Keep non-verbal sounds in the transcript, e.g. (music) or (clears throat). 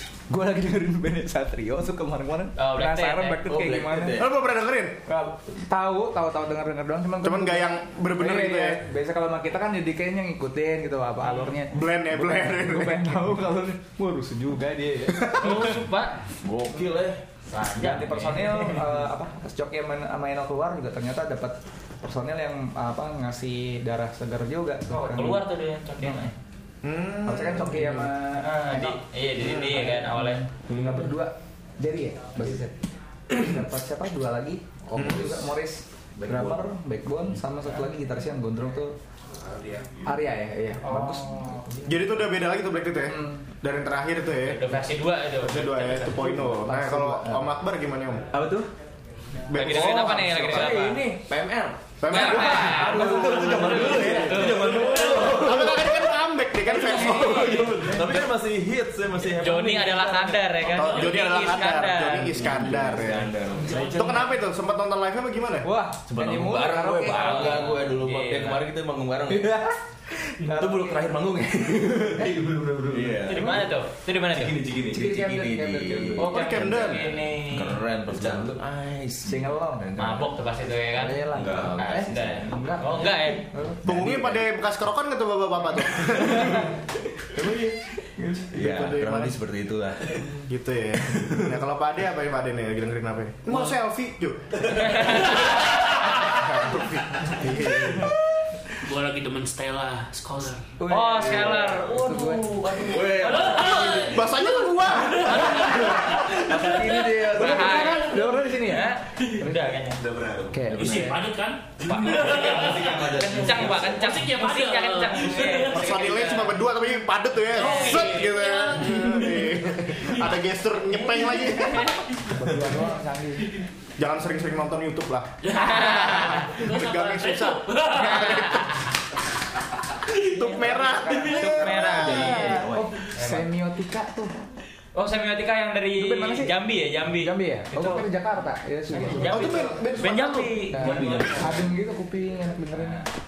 gue lagi dengerin bandnya Satrio tuh kemarin-kemarin Oh, Black penasaran Ted, ya? Blackpink Oh, kayak Black gimana. Ted, ya? lo belum pernah dengerin Nggak, Tahu, tahu-tahu denger-denger doang cuman gua- cuman nggak yang bener-bener Iya, gitu iya. ya Biasa kalau sama kita kan jadi kayaknya ngikutin gitu apa alurnya. Blend ya, blend. Gue pengen tahu kalau gue rusuh juga dia. ya. Oh, Pak. Gokil ya. Saja. Ganti personil eh, (laughs) apa sejak yang main sama Enel keluar juga ternyata dapat personil yang apa ngasih darah segar juga. kan. Oh, keluar tuh dia coknya. hmm. Harusnya kan Coki sama Ah, Enel. di- Iya, di sini ya kan awalnya. Tinggal berdua. Jerry ya, (clears throat) basisnya. Dapat siapa dua lagi? Oh, juga Morris. Drummer, backbone, sama satu lagi gitaris yang gondrong tuh Arya ya, iya. Bagus. jadi tuh udah beda lagi tuh Black Tooth ya dari yang terakhir tuh ya Udah versi 2 itu. itu dua ya, itu point Nah kalau Om Akbar gimana Om? Apa tuh? Lagi dengerin apa nih? Lagi dengerin Eh, apa? ini PMR. Sama Nah, Aduh, itu zaman dulu ya. Itu zaman dulu. Apa kan kan comeback dia kan Iya. versi Tapi kan masih hits ya, masih Joni adalah kandar ya kan? Atau Joni Oh, adalah Iskandar. Iya. Joni Iskandar ya. Iskandar. Itu kenapa itu? Sempat nonton live-nya apa gimana? Wah, Sempat nyanyi manggung mulu, bareng gue, karaoke. bangga (laughs) gue dulu. Pak. Iya. Ya, kemarin kita manggung bareng. Iya. ya. Itu belum terakhir manggung ya. Iya. Itu di mana tuh? Itu di mana tuh? Cigini, cigini, Cigini, cigini, Cigini, di- Cigini. Oh, di Camden. Ini. Keren pas jam tuh. Ice. Sing along. Mabok tuh pas itu ya kan? Iya lah. Enggak. Ah, Eh, sudah ya? enggak. Oh enggak ya? Punggungnya pada bekas kerokan gitu bapak-bapak tuh. Iya, Itu di kurang mana? lebih seperti itulah. gitu ya. Nah kalau Pak Ade apa ya Pak Ade nih? Lagi dengerin apa? ya? Mau selfie (laughs) yuk. Gua lagi demen Stella Scholar. Oh, Skylar. Iya. Waduh, Weh, Bahasanya tuh gua. Ini dia. Bahaya. Udah pernah kan? Udah pernah di sini ya? Udah kayaknya. Oke. Isi padat kan? Pak. Kencang, Pak, kencang. ya, Musiknya padat. Musiknya kencang. Iya. Personilnya cuma berdua tapi padet tuh ya. Set gitu ya. Ada gestur nyepeng lagi. Berdua doang canggih. Jangan sering-sering nonton YouTube lah. Pegangnya susah. Tutup merah. Tutup merah. Oh, semiotika tuh. Oh, semiotika yang dari Itu band mana sih? Jambi ya, Jambi. Jambi ya? Oh, gua dari Jakarta. Iya, Ya sudah. Oh, itu band- band band Sumatera Jambi. Nah, adem gitu kuping enak (laughs) dengerinnya.